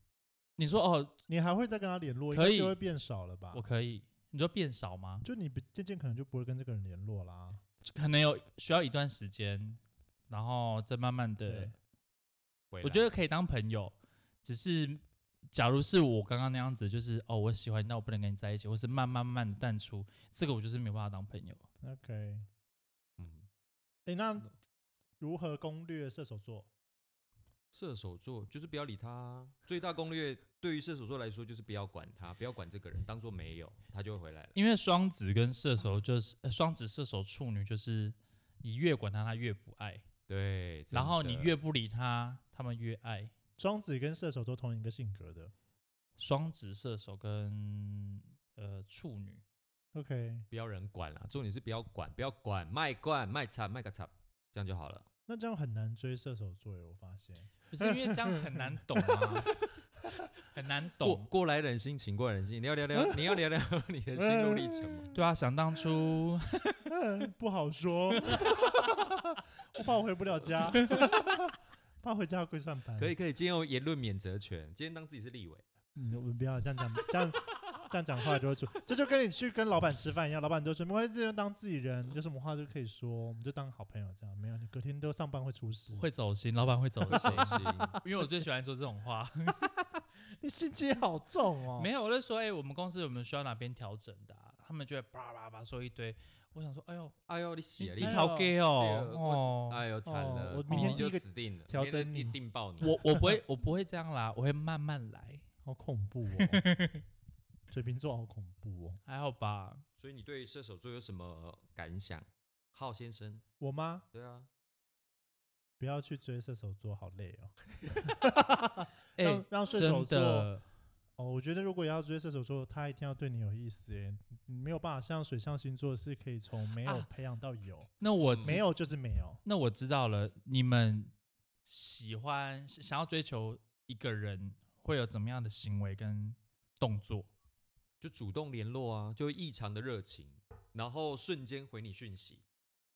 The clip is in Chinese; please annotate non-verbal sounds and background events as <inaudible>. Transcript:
你说哦，你还会再跟他联络，应可该以就会变少了吧我？可以，你说变少吗？就你不渐渐可能就不会跟这个人联络啦。可能有需要一段时间，然后再慢慢的。对回我来觉得可以当朋友，只是假如是我刚刚那样子，就是哦，我喜欢你，但我不能跟你在一起，或是慢慢慢的淡出，这个我就是没有办法当朋友。 OK，嗯，诶，那如何攻略射手座？射手座就是不要理他啊、最大攻略对于射手座来说就是不要管他，不要管这个人，当做没有，他就会回来了。因为双子跟射手就是呃双子、射手、处女，就是你越管他，他越不爱；对，真然后你的越不理他，他们越爱。双子跟射手都同一个性格的。双子、射手跟呃处女， OK，不要人管啦，重点是不要管，不要管，卖罐卖惨卖个惨，这样就好了。那这样很难追射手座耶，我发现。 <laughs> 不是因为这样很 <laughs> 难懂啊，很难过懂。过来人心情，过来人心，你要聊 <laughs> 聊，你要聊聊你的心路历程吗？对啊，想当 <laughs> 初嗯，不好说， <laughs> 我怕我回不了家， <laughs> 怕回家要跪算盘。可以，可以，今天有言论免责权，今天当自己是 <laughs> 立委，你嗯我们不要这样讲，这样这样讲话就会出。这就跟你去跟老板吃饭一样，老板就说没关系，就当自己人，有什么话就可以说，我们就当好朋友这样。没有，你隔天都上班会出事。会走心，老板会走心谁，信？ <laughs> 因为我最喜欢说这种 <laughs> 话。你心机好重哦。没有，我就说，哎、我们公司有没有需要哪边调整的啊、他们就会叭叭叭说一堆。我想说，哎呦， <laughs> 哎呦，你写你哎了，逃 gay 哦对，<laughs> 哦，哎呦，惨了，哦我明天你就第一个死定了，调整定你定爆你。我我不会，我不会这样啦，我会慢慢来，好恐 <laughs> 怖哦！水瓶座好恐怖哦。还好吧？所以你对射手座有什么感想，浩先生？我妈对啊，不要去追射手座，好累哦。哎、让让射手座真的，哦，我觉得如果要追射手座，他一定要对你有意思耶。你没有办法像水象星座是可以从没有啊培养到有，那我知没，有就是没有。那我知道了。你们喜欢想要追求一个人，会有怎么样的行为跟动作？就主动联络啊，就异常的热情，然后瞬间回你讯息。